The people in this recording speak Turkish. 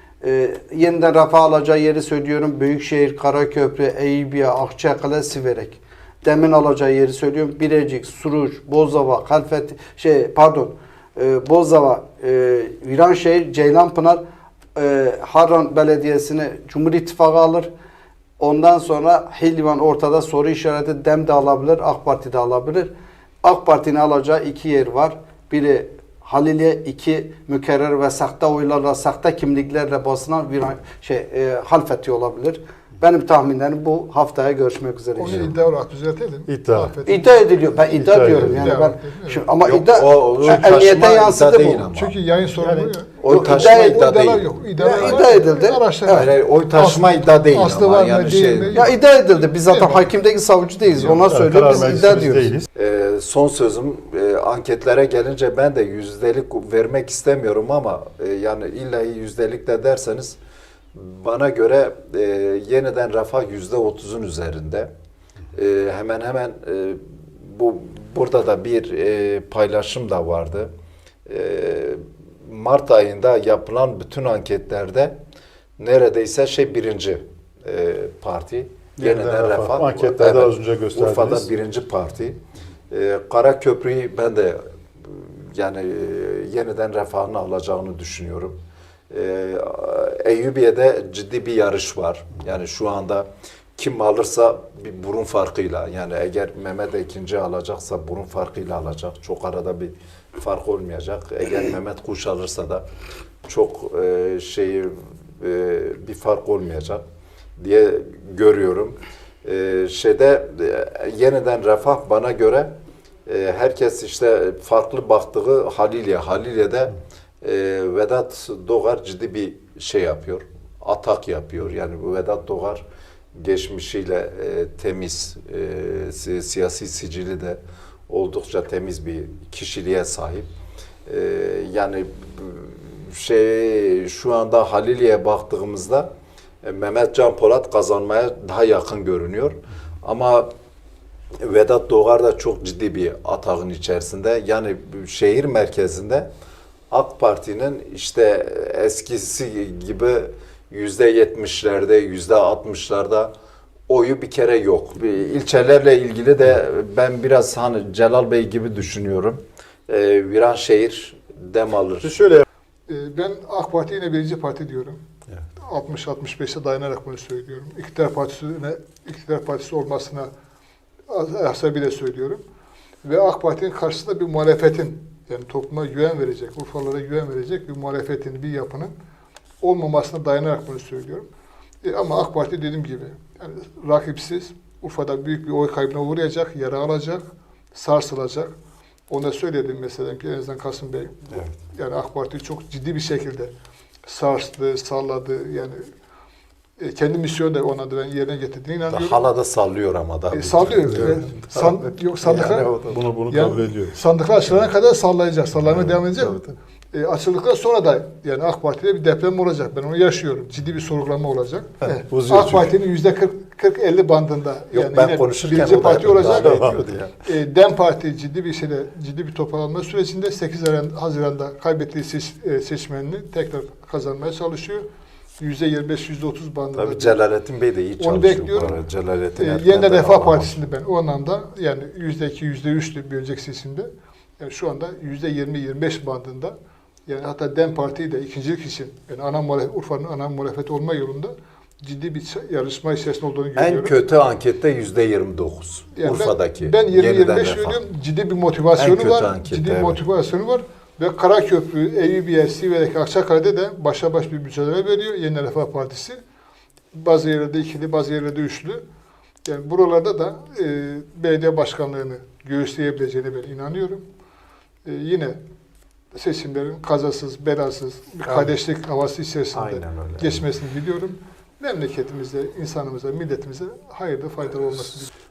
Ee, yeniden Refah alacağı yeri söylüyorum. Büyükşehir, Karaköprü, Eyüpiye, Akçakale, Siverek. Dem'in alacağı yeri söylüyorum. Birecik, Suruç, Bozova, Kalfet, şey pardon, e, Bozova, e, Viranşehir, Ceylanpınar, e, Harran Belediyesi'ni Cumhur İttifakı alır. Ondan sonra Hilvan ortada soru işareti Dem de alabilir, AK Parti de alabilir. AK Parti'nin alacağı iki yer var. Biri Halil'e iki mükerrer ve sahte oylarla, sahte kimliklerle basılan bir şey e, halfeti olabilir. Benim tahminlerim bu haftaya görüşmek üzere. Onu inşallah. iddia olarak düzeltelim. İddia. Affedin. İddia ediliyor. Ben iddia, İddia diyorum ediliyor. yani İddia ben. ediliyor. Şu, ama Yok, iddia o- o emniyete taşıma yansıdı iddia bu. değil ama. Çünkü yayın sorumlu. Yani- Oy O taşıma iddia- iddia değil. yok. İddialar Ya, var. iddia edildi. Araştırma. Hayır, hayır, oy taşıma Aslı- iddia değil aslı ama var mı, yani değil şey- mi? Ya iddia edildi. Biz zaten mi? hakimdeki savcı değiliz. Yok, Ona karar söylüyor biz iddia diyoruz. değiliz. Ee, son sözüm e, anketlere gelince ben de yüzdelik vermek istemiyorum ama e, yani illa yüzdelik de derseniz bana göre e, yeniden refah yüzde otuzun üzerinde. E, hemen hemen e, bu burada da bir e, paylaşım da vardı. E, Mart ayında yapılan bütün anketlerde neredeyse şey birinci e, parti. Yeniden Yeniden, Refah. refah. Anketlerde az önce gösterdiniz. Urfa'da birinci parti. Ee, Kara Köprü'yü ben de e, yani e, yeniden refahını alacağını düşünüyorum. Ee, Eyyubiye'de ciddi bir yarış var. Yani şu anda kim alırsa bir burun farkıyla yani eğer Mehmet ikinci alacaksa burun farkıyla alacak. Çok arada bir fark olmayacak. Eğer Mehmet Kuş alırsa da çok e, şeyi e, bir fark olmayacak diye görüyorum. Ee, şeyde e, yeniden refah bana göre e, herkes işte farklı baktığı Halilye. Halilye'de e, Vedat Doğar ciddi bir şey yapıyor. Atak yapıyor. Yani bu Vedat Doğar geçmişiyle e, temiz, e, si- siyasi sicili de oldukça temiz bir kişiliğe sahip. E, yani şey şu anda Halilye'ye baktığımızda e, Mehmet Can Polat kazanmaya daha yakın görünüyor. Ama Vedat Doğar da çok ciddi bir atağın içerisinde. Yani şehir merkezinde AK Parti'nin işte eskisi gibi yüzde yetmişlerde, yüzde altmışlarda oyu bir kere yok. Bir ilçelerle ilgili de ben biraz hani Celal Bey gibi düşünüyorum. Ee, Viranşehir dem alır. Şöyle Ee, Ben AK Parti yine birinci parti diyorum. 60-65'e dayanarak bunu söylüyorum. İktidar partisine, iktidar partisi olmasına hasebiyle söylüyorum. Ve AK Parti'nin karşısında bir muhalefetin, yani topluma güven verecek, Urfalılara güven verecek bir muhalefetin, bir yapının olmamasına dayanarak bunu söylüyorum. E, ama AK Parti dediğim gibi, yani rakipsiz, Urfa'da büyük bir oy kaybına uğrayacak, yara alacak, sarsılacak. Onu da söyledim mesela ki en azından Kasım Bey. Evet. Yani AK Parti çok ciddi bir şekilde sarstı, salladı. Yani e, kendi misyonu da ona da ben yerine getirdiğine inanıyorum. Hala da sallıyor ama da. E, sallıyor. Evet. San- yok sandıklar, Yani bunu bunu Yani kabul ediyor. sandıklar açılana kadar sallayacak, sallamaya devam edecek. tabii. E, açıldıktan sonra da yani AK Parti'de bir deprem olacak. Ben onu yaşıyorum. Ciddi bir sorgulama olacak. Evet, E, bozuyor AK. Parti'nin yüzde 40-50 bandında Yok yani ben konuşurken birinci parti olacak. daha da ediyordu ya. E, Dem Parti ciddi bir şeyde ciddi bir toparlanma sürecinde 8 Haziran- Haziran'da kaybettiği seç, e, seçmenini tekrar kazanmaya çalışıyor. %25 %30 bandında. Tabii Celalettin Bey de iyi çalışıyor. Onu bekliyorum. Celalettin E, Erken yeniden de Refah Partisi'nde ben o anlamda yani %2 %3'lü bir önceki seçimde yani şu anda %20-25 bandında yani hatta Dem Parti'yi de ikincilik için yani ana muhalefet, Urfa'nın ana muhalefeti olma yolunda ciddi bir yarışma içerisinde olduğunu görüyorum. En kötü ankette yüzde 29. Yani Urfa'daki. Ben, ben yeniden 20-25 refah. söylüyorum. Ciddi bir motivasyonu En kötü var. ankette, ciddi bir evet. motivasyonu var. Ve Karaköprü, Eyüpiye, Siverek, Akçakale'de de başa baş bir mücadele veriyor Yeni Refah Partisi. Bazı yerlerde ikili, bazı yerlerde üçlü. Yani buralarda da e, belediye başkanlığını göğüsleyebileceğine ben inanıyorum. E, yine seçimlerin kazasız, belasız, bir kardeşlik havası içerisinde geçmesini biliyorum. Memleketimize, insanımıza, milletimize hayırlı, faydalı olmasını.